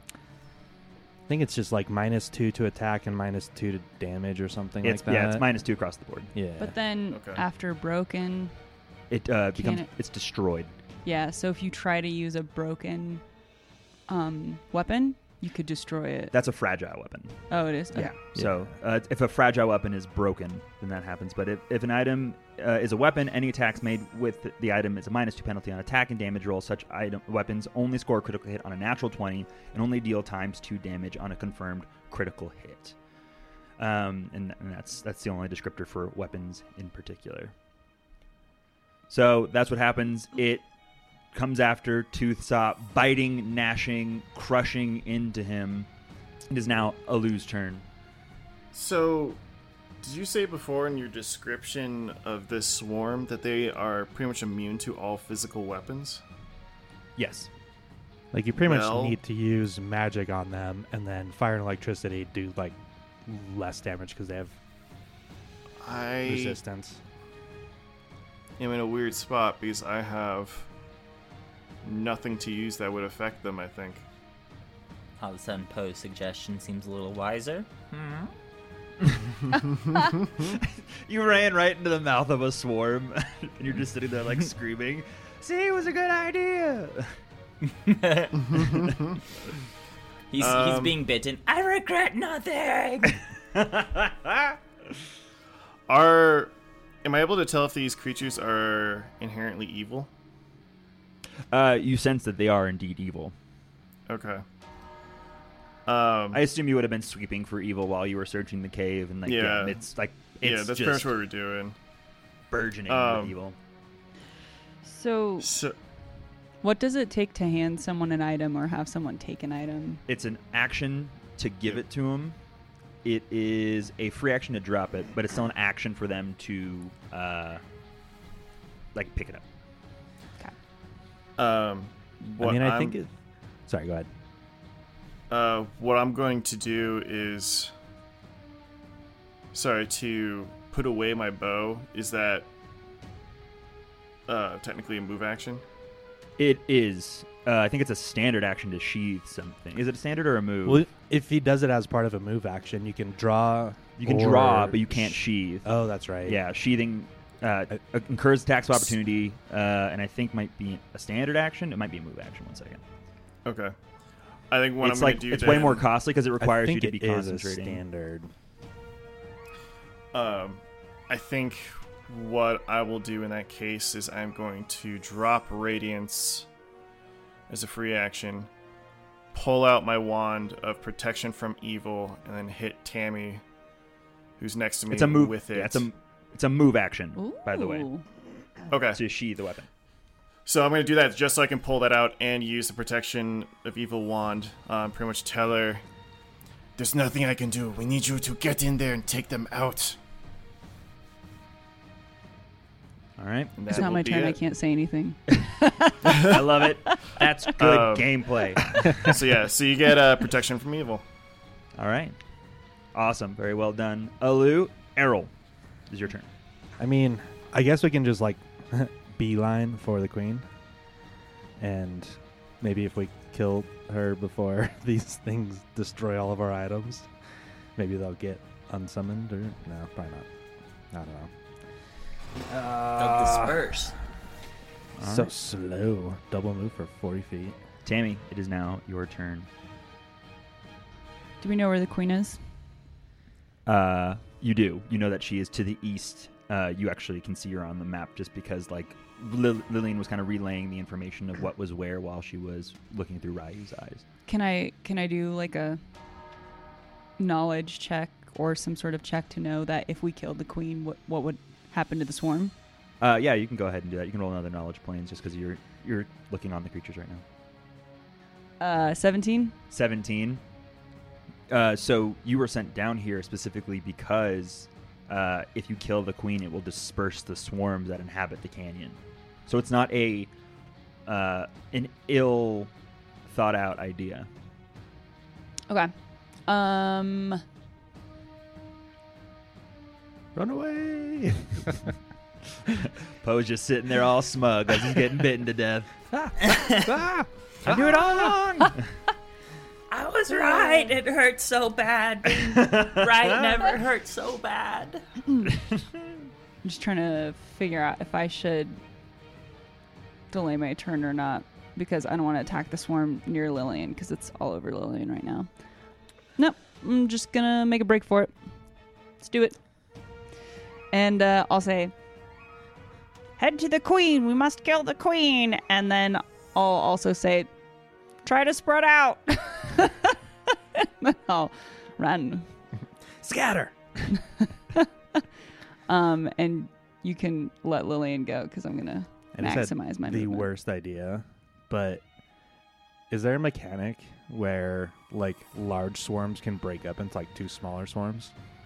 I think it's just like minus two to attack and minus two to damage or something It's, like that. yeah, it's minus two across the board. Yeah. But then Okay. after broken, It uh, becomes it- it's destroyed. yeah, so if you try to use a broken um, weapon, you could destroy it. That's a fragile weapon. oh, it is? Okay. So uh, if a fragile weapon is broken, then that happens. But if, if an item uh, is a weapon, any attacks made with the item is a minus two penalty on attack and damage rolls. Such item weapons only score a critical hit on a natural twenty and only deal times two damage on a confirmed critical hit. Um, and, and that's that's the only descriptor for weapons in particular. So that's what happens. It comes after Toothsop, biting, gnashing, crushing into him. It is now a lose turn. So, did you say before in your description of this swarm that they are pretty much immune to all physical weapons? Yes. Like you pretty Well- much need to use magic on them, and then fire and electricity do like less damage because they have I resistance. am in a weird spot because I have nothing to use that would affect them, I think. All of a sudden, Poe's suggestion seems a little wiser. Hmm. You ran right into the mouth of a swarm, and you're just sitting there like screaming. See, it was a good idea. He's, he's Um, being bitten. I regret nothing. Are. Am I able to tell if these creatures are inherently evil? Uh, you sense that they are indeed evil. Okay. Um, I assume you would have been sweeping for evil while you were searching the cave, and like yeah, Yeah. it's like it's yeah, that's pretty much just what we're doing. burgeoning with um, evil. So, So, what does it take to hand someone an item or have someone take an item? It's an action to give Yeah. it to them. It is a free action to drop it, but it's still an action for them to uh, like pick it up. um, what I mean, I I'm- think. It, sorry, go ahead. Uh, what I'm going to do is. Sorry, to put away my bow, is that uh, technically a move action? It is. Uh, I think it's a standard action to sheath something. Is it a standard or a move? Well, if he does it as part of a move action, you can draw. you can draw, or but you can't sh- sheath. Oh, that's right. yeah, sheathing uh, I- incurs tax of opportunity, uh, and I think might be a standard action. It might be a move action. One second. Okay. I think what it's I'm like going to do it's way then- more costly because it I requires you think to it be is a concentrating. standard. Um, I think what I will do in that case is I'm going to drop Radiance as a free action, pull out my wand of protection from evil, and then hit Tammy, who's next to me, It's a move. with it. Yeah, it's a it's a move action. By the way, Ooh. okay. to sheath the weapon. So I'm going to do that just so I can pull that out and use the protection of evil wand. Um, pretty much tell her, there's nothing I can do. We need you to get in there and take them out. All right, And It's that not will my be turn. I it. can't say anything. I love it. That's good Um, gameplay. so yeah, so you get uh, protection from evil. All right, awesome. Very well done, Alu. Errol, is your turn. I mean, I guess we can just like beeline for the queen, and maybe if we kill her before these things destroy all of our items, maybe they'll get unsummoned or no, probably not. I don't know. They'll disperse. All so right. slow. Double move for forty feet. Tammy, it is now your turn. Do we know where the queen is? Uh, you do. You know that she is to the east. Uh, you actually can see her on the map just because, like, Lil- Lillian was kind of relaying the information of what was where while she was looking through Ryu's eyes. Can I can I do like a knowledge check or some sort of check to know that if we killed the queen, what what would happen to the swarm? Uh, yeah, you can go ahead and do that. You can roll another knowledge planes just because you're you're looking on the creatures right now. Uh, seventeen. 17. Uh, so you were sent down here specifically because uh, if you kill the queen, it will disperse the swarms that inhabit the canyon. So it's not a uh, an ill thought out idea. Okay. Um, Run away. Poe's just sitting there all smug as he's getting bitten to death. Ah! I knew it all along. I was right. It hurt so bad. Being right never hurt so bad. I'm just trying to figure out if I should delay my turn or not because I don't want to attack the swarm near Lillian because it's all over Lillian right now. Nope, I'm just gonna make a break for it. Let's do it. And uh, I'll say, "Head to the queen. We must kill the queen." And then I'll also say, "Try to spread out." and then I'll run. Scatter. Um, and you can let Lillian go because I'm gonna I just had maximize my the movement. worst idea, but is there a mechanic where like large swarms can break up into like two smaller swarms?